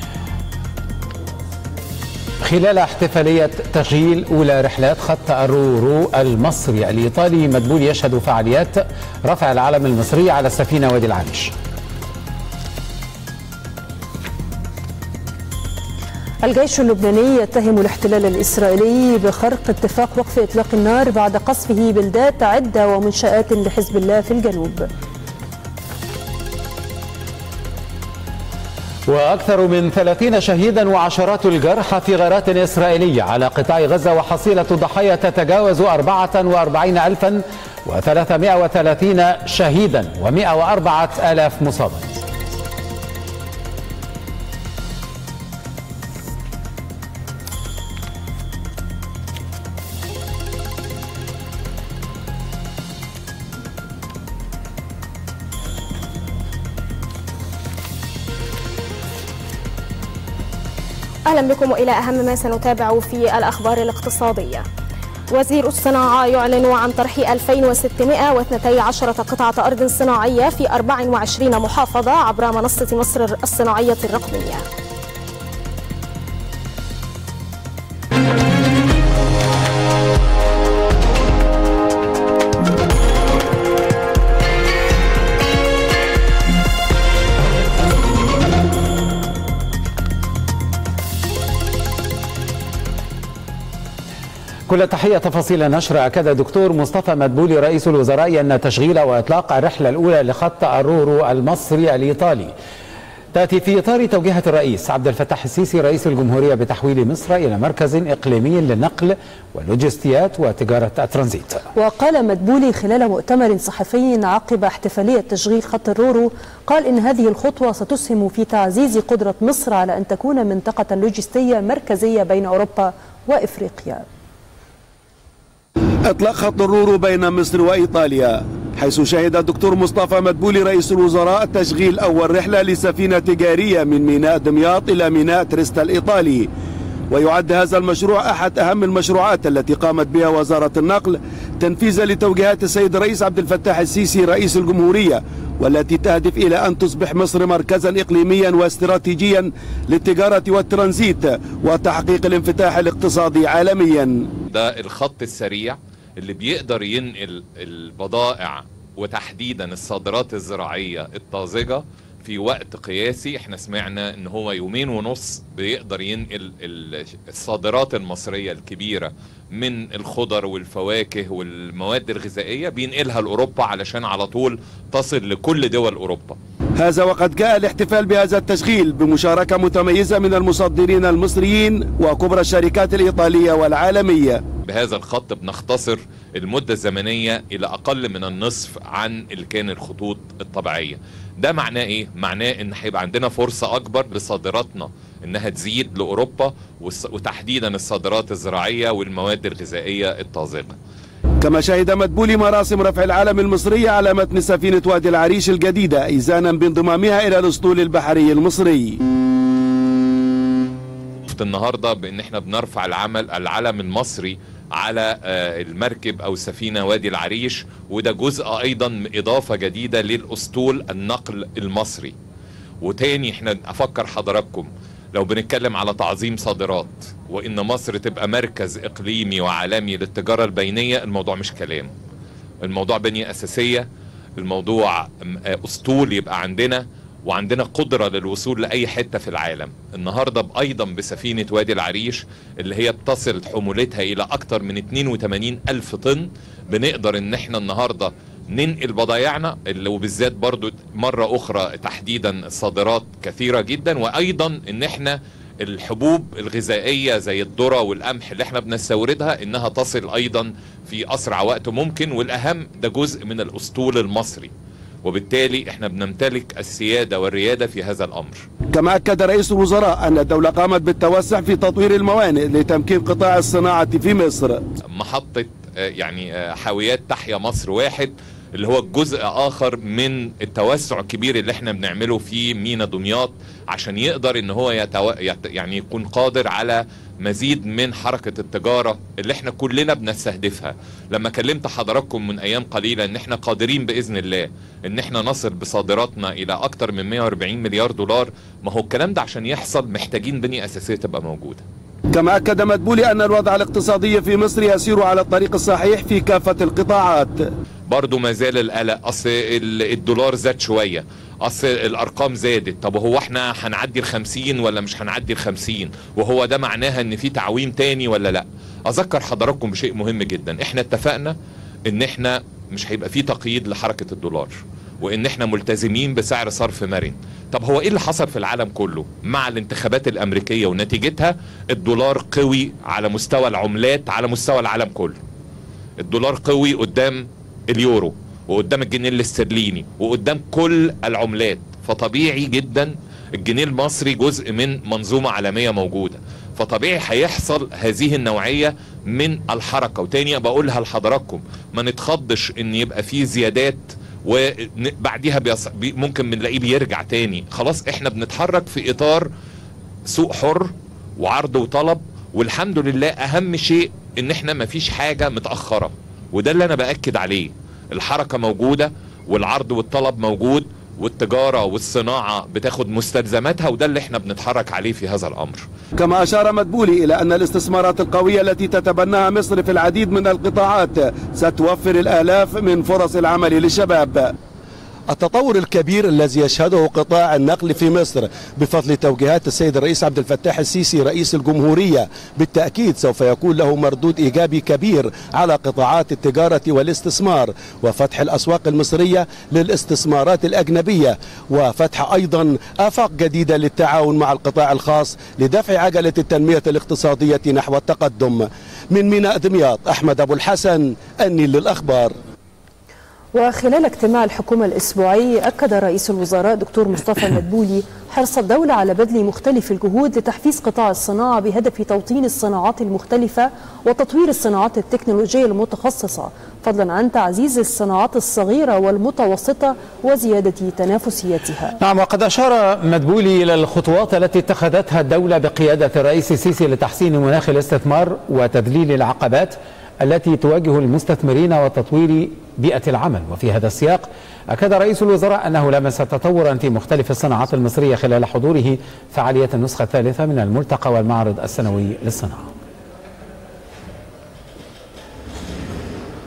خلال احتفالية تشغيل أولى رحلات خط الرورو المصري الإيطالي مدبول يشهد فعاليات رفع العلم المصري على السفينة وادي العريش الجيش اللبناني يتهم الاحتلال الإسرائيلي بخرق اتفاق وقف إطلاق النار بعد قصفه بلدات عدة ومنشآت لحزب الله في الجنوب. وأكثر من 30 شهيدا وعشرات الجرحى في غارات إسرائيلية على قطاع غزة وحصيلة الضحايا تتجاوز 44330 شهيدا و104 ألاف مصابا أهلا بكم وإلى أهم ما سنتابع في الأخبار الاقتصادية. وزير الصناعة يعلن عن طرح 2612 قطعة أرض صناعية في 24 محافظة عبر منصة مصر الصناعية الرقمية. كل تحية تفاصيل نشر أكد دكتور مصطفى مدبولي رئيس الوزراء أن تشغيل وإطلاق الرحلة الأولى لخط الرورو المصري الإيطالي. تأتي في إطار توجيهات الرئيس عبد الفتاح السيسي رئيس الجمهورية بتحويل مصر إلى مركز إقليمي للنقل واللوجستيات وتجارة الترانزيت. وقال مدبولي خلال مؤتمر صحفي عقب احتفالية تشغيل خط الرورو قال إن هذه الخطوة ستسهم في تعزيز قدرة مصر على أن تكون منطقة لوجستية مركزية بين أوروبا وإفريقيا. اطلاق خط الرورو بين مصر وإيطاليا حيث شهد الدكتور مصطفى مدبولي رئيس الوزراء تشغيل أول رحلة لسفينة تجاريه من ميناء دمياط إلى ميناء تريستا الايطالي ويعد هذا المشروع أحد أهم المشروعات التي قامت بها وزارة النقل تنفيذا لتوجيهات السيد الرئيس عبد الفتاح السيسي رئيس الجمهورية. والتي تهدف إلى أن تصبح مصر مركزا اقليميا واستراتيجيا للتجارة والترانزيت وتحقيق الانفتاح الاقتصادي عالميا. ده الخط السريع اللي بيقدر ينقل البضائع وتحديدا الصادرات الزراعية الطازجة في وقت قياسي إحنا سمعنا إن هو يومين ونص بيقدر ينقل الصادرات المصرية الكبيرة من الخضر والفواكه والمواد الغذائية بينقلها لأوروبا علشان على طول تصل لكل دول أوروبا. هذا وقد جاء الاحتفال بهذا التشغيل بمشاركة متميزة من المصدرين المصريين وكبرى الشركات الإيطالية والعالمية. بهذا الخط بنختصر المدة الزمنية إلى أقل من النصف عن اللي كان الخطوط الطبيعية. ده معناه إيه؟ معناه إن هيبقى عندنا فرصة أكبر لصادراتنا إنها تزيد لأوروبا وتحديدا الصادرات الزراعية والمواد الغذائية الطازجة كما شهد مدبولي مراسم رفع العلم المصري على متن سفينة وادي العريش الجديدة إيزانا بانضمامها إلى الأسطول البحري المصري النهارده بإن إحنا بنرفع العمل العلم المصري على المركب أو سفينة وادي العريش وده جزء أيضا إضافة جديدة للأسطول النقل المصري. وتاني إحنا أفكر حضراتكم لو بنتكلم على تعظيم صادرات وإن مصر تبقى مركز إقليمي وعالمي للتجارة البينية الموضوع مش كلام. الموضوع بنية أساسية الموضوع أسطول يبقى عندنا. وعندنا قدرة للوصول لأي حتة في العالم. النهاردة أيضا بسفينة وادي العريش اللي هي بتصل حمولتها إلى أكثر من 82 ألف طن. بنقدر إن إحنا النهاردة ننقل بضايعنا اللي وبالذات برضو مرة أخرى تحديدا الصادرات كثيرة جدا. وأيضا إن إحنا الحبوب الغذائية زي الذرة والقمح اللي إحنا بنستوردها إنها تصل أيضا في أسرع وقت ممكن. والأهم ده جزء من الأسطول المصري. وبالتالي إحنا بنمتلك السيادة والريادة في هذا الأمر. كما أكد رئيس الوزراء أن الدولة قامت بالتوسع في تطوير الموانئ لتمكين قطاع الصناعة في مصر. محطة يعني حاويات تحيا مصر واحد اللي هو جزء آخر من التوسع الكبير اللي إحنا بنعمله في مينا دمياط عشان يقدر إن هو يتو... يت... يعني يكون قادر على مزيد من حركة التجارة اللي إحنا كلنا بنستهدفها. لما كلمت حضراتكم من أيام قليلة إن إحنا قادرين بإذن الله إن إحنا نصل بصادراتنا إلى أكتر من 140 مليار دولار ما هو الكلام ده عشان يحصل محتاجين بنية أساسية تبقى موجودة. كما أكد مدبولي أن الوضع الاقتصادي في مصر يسير على الطريق الصحيح في كافة القطاعات. برضو ما زال القلق. أصل الدولار زاد شوية. أصل الأرقام زادت. طب هو إحنا هنعدي ال 50 ولا مش هنعدي ال 50 وهو ده معناها إن في تعويم تاني ولا لأ؟ أذكر حضراتكم بشيء مهم جدا. إحنا اتفقنا إن إحنا مش هيبقى في تقييد لحركة الدولار وإن إحنا ملتزمين بسعر صرف مرن. طب هو إيه اللي حصل في العالم كله؟ مع الانتخابات الأمريكية ونتيجتها الدولار قوي على مستوى العملات على مستوى العالم كله. الدولار قوي قدام اليورو وقدام الجنيه الاسترليني وقدام كل العملات. فطبيعي جدا الجنيه المصري جزء من منظومة عالمية موجودة. فطبيعي هيحصل هذه النوعية من الحركة. وتاني بقولها لحضراتكم ما نتخضش إن يبقى في زيادات وبعديها بيص... بي ممكن بنلاقيه بيرجع تاني. خلاص إحنا بنتحرك في إطار سوق حر وعرض وطلب والحمد لله أهم شيء إن إحنا مفيش حاجة متأخرة. وده اللي أنا بأكد عليه الحركة موجودة والعرض والطلب موجود والتجارة والصناعة بتاخد مستلزماتها وده اللي إحنا بنتحرك عليه في هذا الأمر. كما أشار مدبولي إلى أن الاستثمارات القوية التي تتبناها مصر في العديد من القطاعات ستوفر الآلاف من فرص العمل للشباب. التطور الكبير الذي يشهده قطاع النقل في مصر بفضل توجيهات السيد الرئيس عبد الفتاح السيسي رئيس الجمهورية. بالتأكيد سوف يكون له مردود إيجابي كبير على قطاعات التجارة والاستثمار وفتح الأسواق المصرية للاستثمارات الأجنبية وفتح أيضا آفاق جديدة للتعاون مع القطاع الخاص لدفع عجلة التنمية الاقتصادية نحو التقدم. من ميناء دمياط أحمد أبو الحسن النيل للأخبار. وخلال اجتماع الحكومة الأسبوعي أكد رئيس الوزراء دكتور مصطفى المدبولي حرص الدولة على بذل مختلف الجهود لتحفيز قطاع الصناعة بهدف توطين الصناعات المختلفة وتطوير الصناعات التكنولوجية المتخصصة فضلا عن تعزيز الصناعات الصغيرة والمتوسطة وزيادة تنافسيتها. نعم وقد أشار مدبولي إلى الخطوات التي اتخذتها الدولة بقيادة الرئيس السيسي لتحسين مناخ الاستثمار وتذليل العقبات التي تواجه المستثمرين وتطوير بيئة العمل. وفي هذا السياق أكد رئيس الوزراء أنه لمس تطورا في مختلف الصناعات المصرية خلال حضوره فعالية النسخة الثالثة من الملتقى والمعرض السنوي للصناعة.